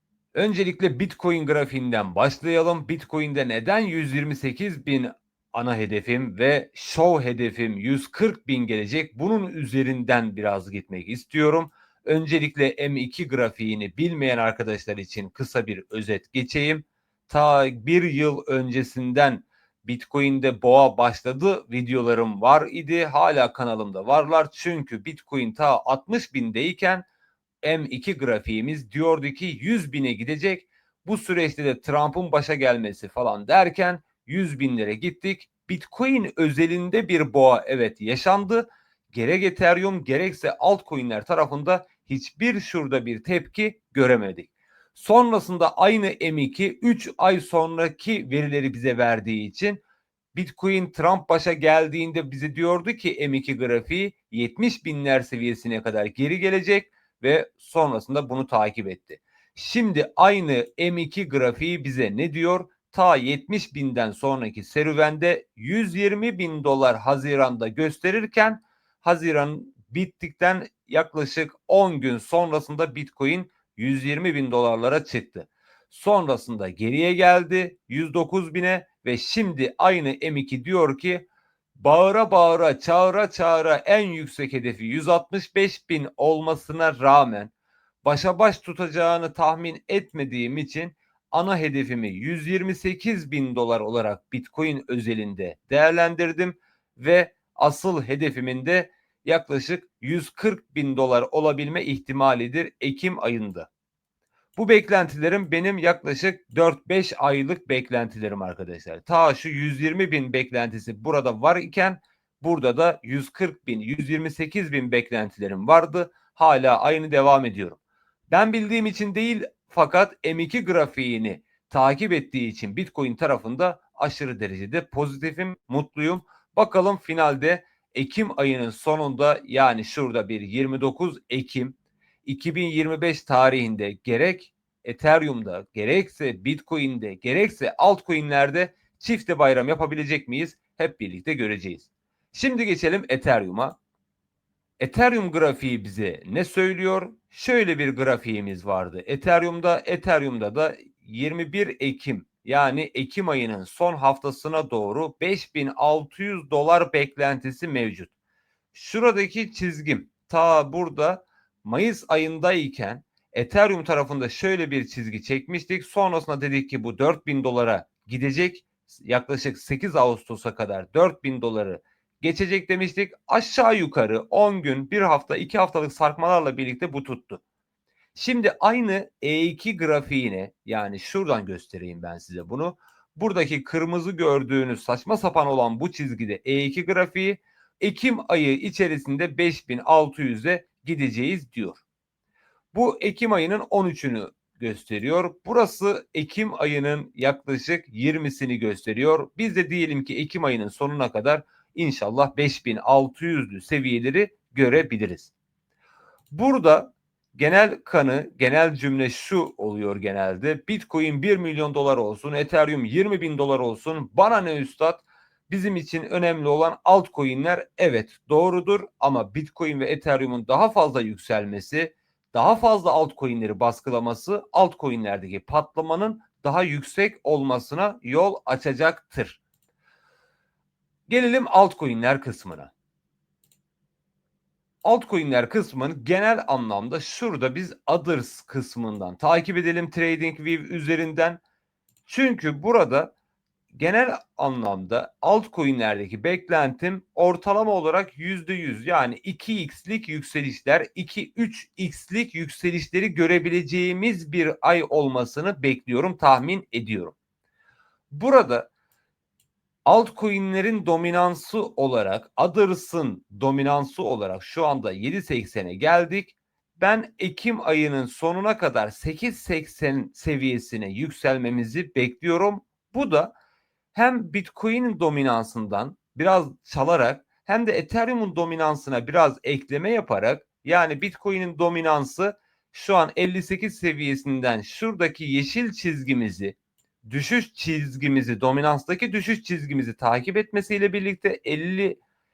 Öncelikle Bitcoin grafiğinden başlayalım. Bitcoin'de neden 128 bin ana hedefim ve show hedefim 140 bin gelecek? Bunun üzerinden biraz gitmek istiyorum. Öncelikle M2 grafiğini bilmeyen arkadaşlar için kısa bir özet geçeyim. Ta bir yıl öncesinden Bitcoin'de boğa başladı videolarım var idi. Hala kanalımda varlar. Çünkü Bitcoin ta 60 bindeyken M2 grafiğimiz diyordu ki 100 bine gidecek. Bu süreçte de Trump'ın başa gelmesi falan derken 100 binlere gittik. Bitcoin özelinde bir boğa evet yaşandı. Gerek Ethereum gerekse altcoin'ler tarafında hiçbir şurada bir tepki göremedik. Sonrasında aynı M2 3 ay sonraki verileri bize verdiği için Bitcoin Trump başa geldiğinde bize diyordu ki M2 grafiği 70 binler seviyesine kadar geri gelecek ve sonrasında bunu takip etti. Şimdi aynı M2 grafiği bize ne diyor? Ta 70 binden sonraki serüvende 120 bin dolar Haziran'da gösterirken Haziran bittikten yaklaşık 10 gün sonrasında Bitcoin 120 bin dolarlara çıktı. Sonrasında geriye geldi 109 bine ve şimdi aynı M2 diyor ki bağıra bağıra çağıra çağıra en yüksek hedefi 165 bin olmasına rağmen başa baş tutacağını tahmin etmediğim için ana hedefimi 128 bin dolar olarak Bitcoin özelinde değerlendirdim ve asıl hedefimin de yaklaşık 140 bin dolar olabilme ihtimalidir Ekim ayında. Bu beklentilerim benim yaklaşık 4-5 aylık beklentilerim arkadaşlar. Ta şu 120 bin beklentisi burada var iken burada da 140 bin, 128 bin beklentilerim vardı. Hala aynı devam ediyorum. Ben bildiğim için değil fakat M2 grafiğini takip ettiği için Bitcoin tarafında aşırı derecede pozitifim, mutluyum. Bakalım finalde Ekim ayının sonunda yani şurada bir 29 Ekim 2025 tarihinde gerek Ethereum'da gerekse Bitcoin'de gerekse altcoin'lerde çifte bayram yapabilecek miyiz? Hep birlikte göreceğiz. Şimdi geçelim Ethereum'a. Ethereum grafiği bize ne söylüyor? Şöyle bir grafiğimiz vardı. Ethereum'da Ethereum'da da 21 Ekim yani Ekim ayının son haftasına doğru 5600 dolar beklentisi mevcut. Şuradaki çizgim ta burada Mayıs ayındayken Ethereum tarafında şöyle bir çizgi çekmiştik. Sonrasında dedik ki bu 4000 dolara gidecek. Yaklaşık 8 Ağustos'a kadar 4000 doları geçecek demiştik. Aşağı yukarı 10 gün, 1 hafta, 2 haftalık sarkmalarla birlikte bu tuttu. Şimdi aynı E2 grafiğine yani şuradan göstereyim ben size bunu. Buradaki kırmızı gördüğünüz saçma sapan olan bu çizgide E2 grafiği Ekim ayı içerisinde 5600'e gideceğiz diyor. Bu Ekim ayının 13'ünü gösteriyor. Burası Ekim ayının yaklaşık 20'sini gösteriyor. Biz de diyelim ki Ekim ayının sonuna kadar inşallah 5600'lü seviyeleri görebiliriz. Burada genel kanı, genel cümle şu oluyor genelde. Bitcoin 1 milyon dolar olsun, Ethereum 20 bin dolar olsun. Bana ne üstad? Bizim için önemli olan altcoin'ler evet doğrudur ama Bitcoin ve Ethereum'un daha fazla yükselmesi, daha fazla altcoin'leri baskılaması altcoin'lerdeki patlamanın daha yüksek olmasına yol açacaktır. Gelelim altcoin'ler kısmına. Altcoin'ler kısmını genel anlamda şurada biz others kısmından takip edelim TradingView üzerinden. Çünkü burada genel anlamda altcoin'lerdeki beklentim ortalama olarak %100 yani 2x'lik yükselişler 2-3x'lik yükselişleri görebileceğimiz bir ay olmasını bekliyorum tahmin ediyorum. Burada altcoin'lerin dominansı olarak Others'ın dominansı olarak şu anda 7.80'e geldik. Ben Ekim ayının sonuna kadar 8.80 seviyesine yükselmemizi bekliyorum. Bu da hem Bitcoin'in dominansından biraz çalarak hem de Ethereum'un dominansına biraz ekleme yaparak yani Bitcoin'in dominansı şu an 58 seviyesinden şuradaki yeşil çizgimizi düşüş çizgimizi dominanstaki düşüş çizgimizi takip etmesiyle birlikte